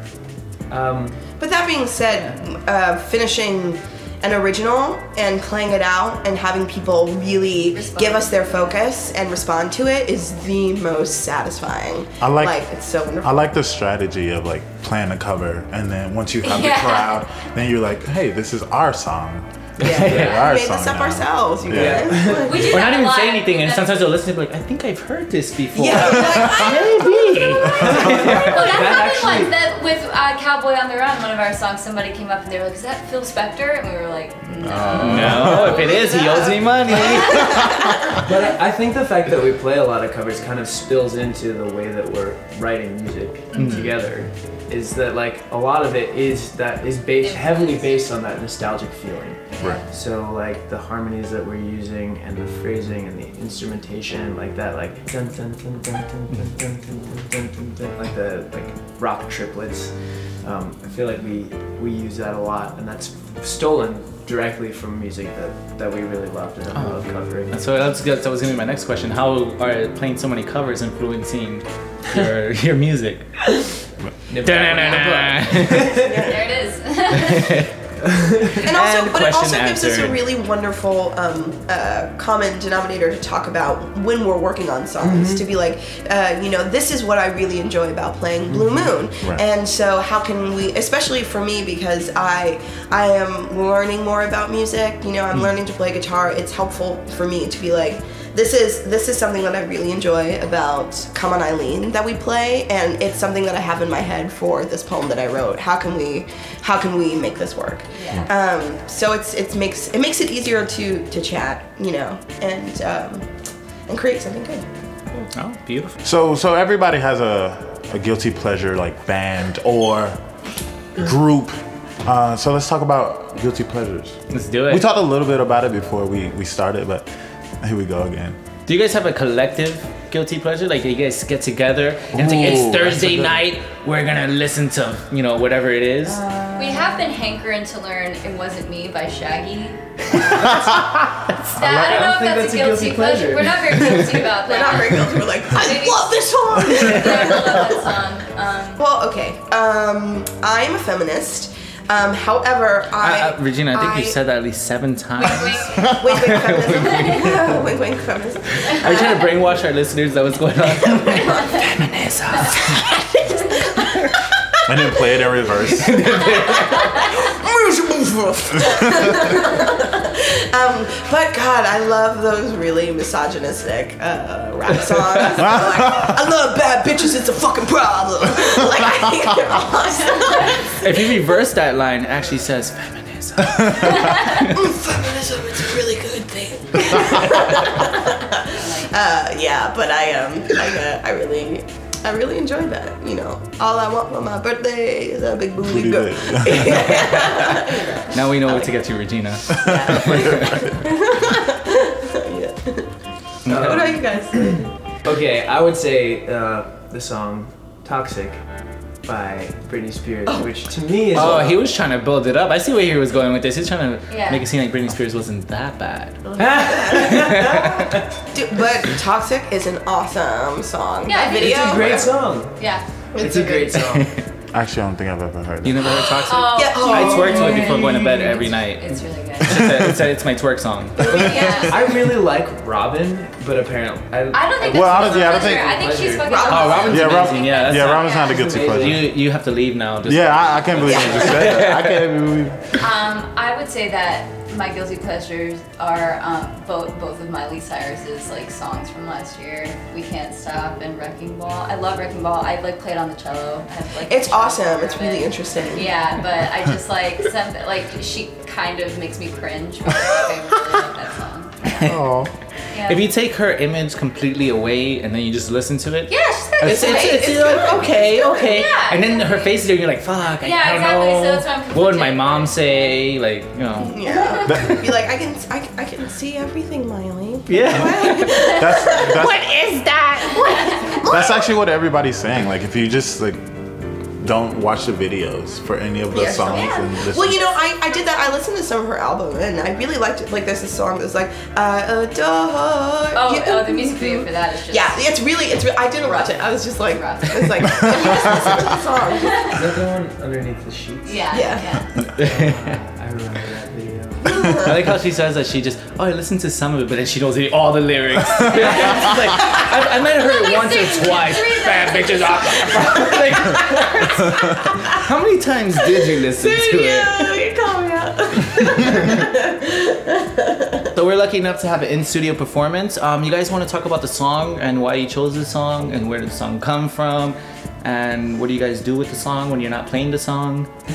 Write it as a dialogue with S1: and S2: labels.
S1: um,
S2: But that being said, uh, finishing an original and playing it out and having people really
S3: Respond.
S2: give us their focus and respond to it is the most satisfying.
S4: I like-
S2: it's so wonderful.
S4: I like the strategy of like playing a cover, and then once you have
S3: Yeah.
S4: the crowd, then you're like, hey, this is our song.
S2: yeah,
S4: Yeah, our
S2: we made this
S4: song
S2: up
S4: now.
S2: ourselves, you
S4: Yeah.
S2: guys.
S3: We do
S5: Or
S3: that
S5: not
S3: a
S5: even
S3: lot.
S5: say anything, and
S3: That's-
S5: sometimes they'll listen to be like, I think I've heard this before.
S2: yeah, we're like,
S3: Oh, that's
S1: That
S3: probably
S1: actually-
S3: one that with uh, Cowboy on the Run, one of our songs, somebody came up and they were like, Is that Phil Spector? And we were like, No.
S5: Oh, No, if it is, he owes me money.
S1: But I I think the fact that we play a lot of covers kind of spills into the way that we're writing music together. Is that like a lot of it is that is based heavily based on that nostalgic feeling.
S4: Right.
S1: So like the harmonies that we're using and the phrasing and the instrumentation, like that like dun dun dun dun dun dun dun dun dun dun dun dun like the like rock triplets. Um, I feel like we we use that a lot, and that's stolen directly from music that, that we really loved and that we love covering.
S5: So that's good. That was gonna be my next question. How are playing so many covers influencing your your music?
S3: There it is.
S2: and also,
S5: And
S2: but it also
S5: question
S2: gives us a
S5: answered.
S2: really wonderful um, uh, common denominator to talk about when we're working on songs. To be like, uh, you know, this is what I really enjoy about playing Blue Moon,
S4: Right.
S2: and so how can we, especially for me, because I I am learning more about music. You know, I'm learning to play guitar. It's helpful for me to be like. This is this is something that I really enjoy about Come on Eileen that we play, and it's something that I have in my head for this poem that I wrote. How can we, how can we make this work?
S3: Yeah.
S2: Um, so it's it makes it makes it easier to to chat, you know, and um, and create something good.
S5: Oh, beautiful.
S4: So, so everybody has a, a guilty pleasure like band or group. Uh, so let's talk about guilty pleasures.
S5: Let's do it.
S4: We talked a little bit about it before we, we started, but here we go again.
S5: Do you guys have a collective guilty pleasure? Like you guys get together and it's, like,
S4: Ooh,
S5: it's
S4: that's a
S5: Thursday
S4: good-
S5: night. We're gonna listen to you know whatever it is.
S2: Uh,
S3: we have been hankering to learn It Wasn't Me by Shaggy. That- I don't know if
S1: I don't think
S3: that's, a guilty, pleasure. We're not very guilty about
S2: We're not
S3: that.
S2: very guilty. We're like, I love this song.
S3: I love that song. Um,
S2: well, okay. Um, I'm a feminist. Um, however, I
S5: Uh, uh, Regina, I think
S2: I-
S5: you've said that at least seven times.
S3: wink, wink.
S2: wink wink feminism. wink wink feminism.
S5: Are you trying to brainwash our listeners that what's going on?
S4: And then play it in reverse.
S2: Um, but God, I love those really misogynistic uh, rap songs. like, I love bad bitches. It's a fucking problem. like I think they're awesome.
S5: if you reverse that line, it actually says feminism.
S2: feminism it's a really good thing uh, yeah but i um I, uh, I really i really enjoy that you know all i want for my birthday is a big booty
S4: Booty
S2: girl
S5: Now we know what to get to, Regina.
S2: yeah. what about you guys
S1: Okay, I would say uh, the song "Toxic" by Britney Spears, which to me is
S5: Oh, he was trying to build it up. I see where he was going with this. He's trying to
S3: Yeah.
S5: make it seem like Britney Spears wasn't that bad.
S2: Dude, but toxic is an awesome song
S3: Yeah, I
S2: That
S3: think
S2: video
S3: it's
S1: a great song.
S3: Yeah.
S1: It's a great song.
S4: Actually, I don't think I've ever heard
S5: You
S4: it.
S5: never heard Toxic?
S3: Oh,
S2: yeah oh,
S5: I twerk to it before going to bed every night.
S3: It's really good.
S5: It said it's my twerk song.
S3: yeah.
S1: I really like Robin, but apparently
S3: I don't think
S4: Well,
S3: that's
S4: honestly,
S3: a
S4: I don't
S3: pleasure.
S4: think-
S3: I think she's fucking
S2: Robin-
S5: Oh,
S3: awesome.
S5: Robin's
S4: Yeah, Rob-
S5: amazing. yeah, that's
S4: Yeah,
S5: not-
S4: Robin's not a guilty
S1: Amazing.
S4: pleasure.
S5: You you have to leave now. Just
S4: Yeah, I, I can't believe you just said that. I can't believe.
S3: Um, I would say that my guilty pleasures are um, both both of Miley Cyrus's like songs from last year. We can't stop and Wrecking Ball. I love Wrecking Ball. I like played on the cello. I've, like,
S2: It's
S3: played
S2: awesome. It's
S3: it.
S2: really interesting.
S3: Yeah, but I just like some like she kind of makes me cringe. But like, I really love that song.
S4: Oh.
S3: Yeah.
S5: If you take her image completely away and then you just listen to it,
S3: yeah, she's got a
S5: it's,
S3: good
S5: it's,
S3: voice.
S5: it's, like, okay, okay.
S3: Yeah.
S5: And then her face is there, you're like, fuck, I,
S3: Yeah,
S5: I don't
S3: exactly. So
S5: know.
S3: that's why I'm
S5: what would my
S3: conflicted.
S5: mom say? Like, you know.
S2: Yeah.
S4: That-
S2: Be like, I can, I, can- I can see everything, Miley.
S5: Yeah.
S4: That's that's,
S2: is that?
S4: that's actually what everybody's saying. Like if you just like don't watch the videos for any of the
S2: Yeah,
S4: songs
S3: yeah.
S4: and listen.
S2: Well, you know, I, I did that. I listened to some of her album, and I really liked it. Like, there's this song that's like, I adore.
S3: Oh,
S2: you."
S3: oh, the music video for that is just
S2: Yeah, it's really, it's. Re- I didn't watch it. I was just like,
S3: Rough.
S2: it's like, can you just listen to the song.
S1: Is that the one underneath the sheets?
S3: Yeah,
S2: Yeah.
S3: yeah.
S1: I remember that video.
S5: I like how she says that she just, oh, I listened to some of it, but then she knows the- all the lyrics. It's like, I, I might have heard it once or twice. Bad bitches off. like, what? How many times did you listen to it?
S2: Yeah, you call me out.
S5: So we're lucky enough to have an in-studio performance. Um, you guys want to talk about the song and why you chose the song and where did the song come from? And what do you guys do with the song when you're not playing the song?